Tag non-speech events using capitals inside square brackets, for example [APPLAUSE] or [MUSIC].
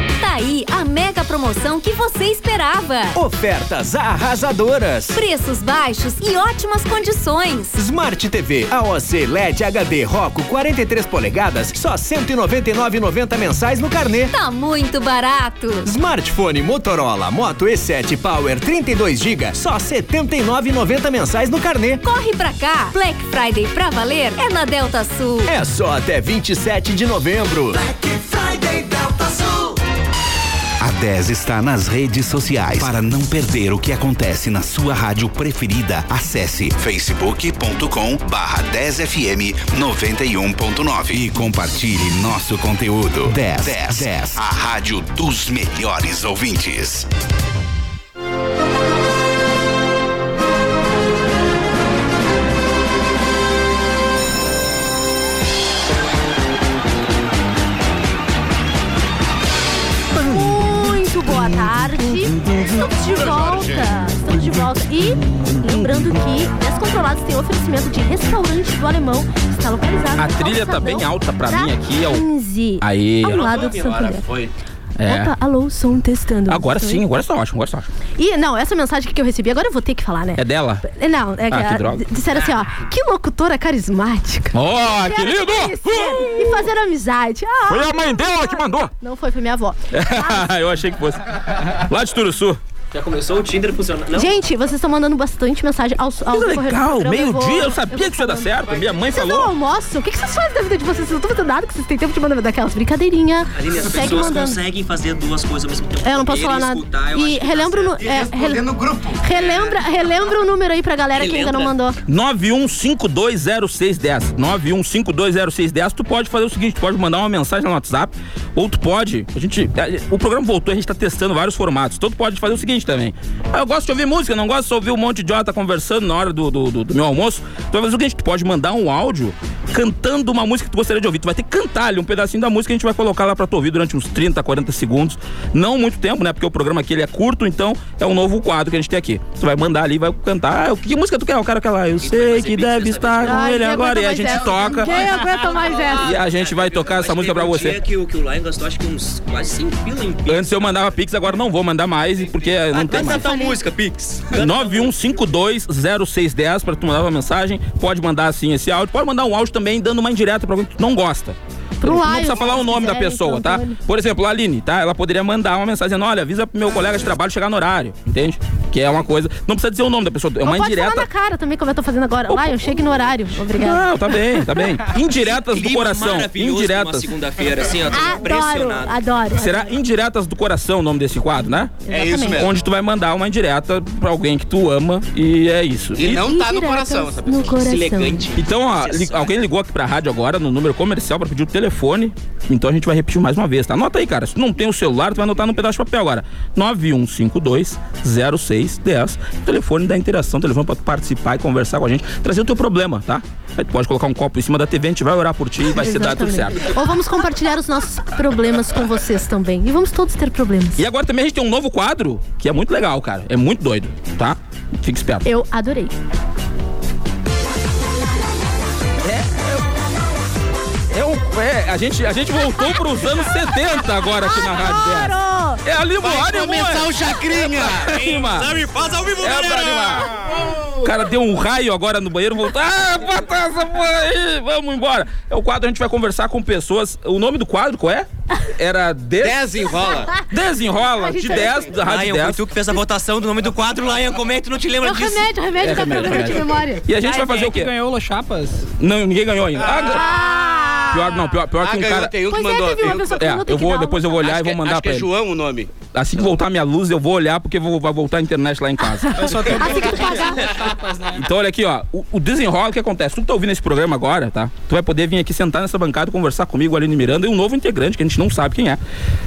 Tá aí a mega promoção que você esperava. Ofertas arrasadoras. Preços baixos e ótimas condições. Smart TV AOC LED HD Roco 43 polegadas, só 199,90 mensais no carnê. Tá muito barato. Smartphone Motorola Moto E7 Power 32 GB, só 79,90 mensais no carnê. Corre pra cá. Black Friday pra valer é na Delta Sul. É só até 27 de novembro. Black Friday Delta Sul. A 10 está nas redes sociais. Para não perder o que acontece na sua rádio preferida, acesse facebook.com barra 10fm 91.9 e compartilhe nosso conteúdo. 10, 10, 10, a rádio dos melhores ouvintes. Muito boa tarde. Estamos de volta. Estamos de volta. E lembrando que Descontrolados tem oferecimento de restaurante do alemão. Está localizado no A trilha tá calçadão bem alta pra da mim aqui, ó. 15. Aí, Ao ó. lado do Santander. Foi. É. Opa, alô, som testando. Agora Estou- sim, agora está ótimo, agora está ótimo. E não, essa mensagem que eu recebi, agora eu vou ter que falar, né? É dela? Não, é que, Ah, que a- droga. disseram assim, ó, que locutora carismática. Ó, Quero que lindo! te conhecer E fazer amizade. Ah, Foi a mãe dela que mandou. Não foi, foi minha avó. [LAUGHS] Eu achei que fosse. Lá de Turuçu. Já começou o Tinder funcionando? Não? Gente, vocês estão mandando bastante mensagem ao, ao Então? Que decorrer do legal, programa, eu vou- meio-dia, eu sabia que isso ia dar certo. tá Minha mãe Vocês não falou. almoçam? O que que vocês fazem da vida de vocês? Vocês não estão fazendo nada que vocês têm tempo de mandar daquelas brincadeirinhas. Aline, as Segue pessoas mandando. conseguem fazer duas coisas ao mesmo tempo. É, eu não posso Ler falar nada. escutar, eu e tá acho que relembra o, nu- é, rele- Relembra, relembra o número aí pra galera que ainda não mandou. 91520610. 91520610. Tu pode fazer o seguinte, tu pode mandar uma mensagem no WhatsApp, ou tu pode. A gente, a- o programa voltou, a gente tá testando vários formatos. Então tu pode fazer o seguinte também. Ah, eu gosto de ouvir música, não gosto de ouvir um monte de idiota conversando na hora do, do, do- do meu almoço. Tu vai fazer Então, o seguinte, tu pode mandar um áudio cantando uma música que tu gostaria de ouvir. Tu vai ter que cantar ali um pedacinho da música, a gente vai colocar lá pra tu ouvir durante uns 30, 40 segundos. Não muito tempo, né? Porque o programa aqui ele é curto, então é um novo quadro que a gente tem aqui. Tu vai mandar ali, vai cantar. Ah, que música tu quer? O cara quer lá. Eu sei que deve estar com Ai, ele quem agora. aguenta E a mais gente essa? toca. Quem aguenta mais essa? E a gente vai tocar essa música é pra teve um você. dia que o, que o Lion gastou acho que uns quase 100 pila em Antes eu mandava Pix, agora não vou mandar mais, porque não tem mais. tal música, Pix. 91520610 pra tu mandar uma mensagem. Pode mandar assim esse áudio. Pode mandar um áudio também dando uma indireta pra alguém que tu não gosta. Pro não Lion, precisa falar Um se o nome da quiserem, pessoa, então, tá? Antônio. Por exemplo, a Aline, tá? Ela poderia mandar uma mensagem dizendo: olha, avisa pro meu colega de trabalho chegar no horário, entende? Que é uma coisa. Não precisa dizer o nome da pessoa, é Ou uma pode falar indireta. na cara também, como eu tô fazendo agora. Lá, eu chego no horário. Obrigada. Não, tá bem, [LAUGHS] tá bem. Indiretas do Clima coração. maravilhoso pra Indiretas. uma segunda-feira, assim, ó, tô Adoro, impressionado. adoro. Será Indiretas do Coração o nome desse quadro, né? É isso Exatamente. mesmo. Onde tu vai mandar uma indireta pra alguém que tu ama e é isso. E não tá no Indiretas coração essa pessoa. no coração. Elegante. Então, ó, li- alguém ligou aqui pra rádio agora no número comercial pra pedir o telefone. Então a gente vai repetir mais uma vez, tá? Anota aí, cara. Se tu não tem o celular, tu vai anotar num pedaço de papel agora. 9152-0610. Telefone da interação, telefone pra tu participar e conversar com a gente. Trazer o teu problema, tá? Aí tu pode colocar um copo em cima da TV, a gente vai orar por ti e vai se dar tudo certo. Exatamente. Ou vamos compartilhar os nossos problemas com vocês também. E vamos todos ter problemas. E agora também a gente tem um novo quadro que é muito legal, cara. É muito doido, tá? Fica esperto. Eu adorei. É, um- é, a, gente, a gente voltou pros anos 70 agora aqui na Rádio 10. É a Limoar Vai começar o Chacrinha. Sabe, faz ao vivo, é pra galera. animar. O cara deu um raio agora no banheiro, voltou. Ah, bota essa porra aí, vamos embora. É o quadro, a gente vai conversar com pessoas. O nome do quadro, qual é? Era de... Desenrola. Ah, Desenrola, A de gente é 10, vai- da Ah, Rádio Lion, 10. foi Tu que fez a votação do nome do quadro, Lion, como é que tu não te lembra É o disso? remédio, o remédio É dá remédio, problema de remédio. memória. E a gente vai fazer o quê? ganhou o Los Chapas? Não, ninguém ganhou ainda. Ah, Pior, não, pior, pior Ah, que um ganhou, cara. tem um que Pois é, mandou. teve uma pessoa que É, mandou, tem eu que vou, dar uma. depois eu vou olhar Acho e vou que- mandar acho que pra é ele. João o nome. Assim que voltar minha luz, eu vou olhar, porque vou, vai voltar a internet lá em casa. Assim que tu pagar. Então, olha aqui, ó. O, o desenrola, o que acontece? Tu que tá ouvindo esse programa agora, tá? Tu vai poder vir aqui sentar nessa bancada, conversar comigo, Aline Miranda, e um novo integrante, que a gente não sabe quem é.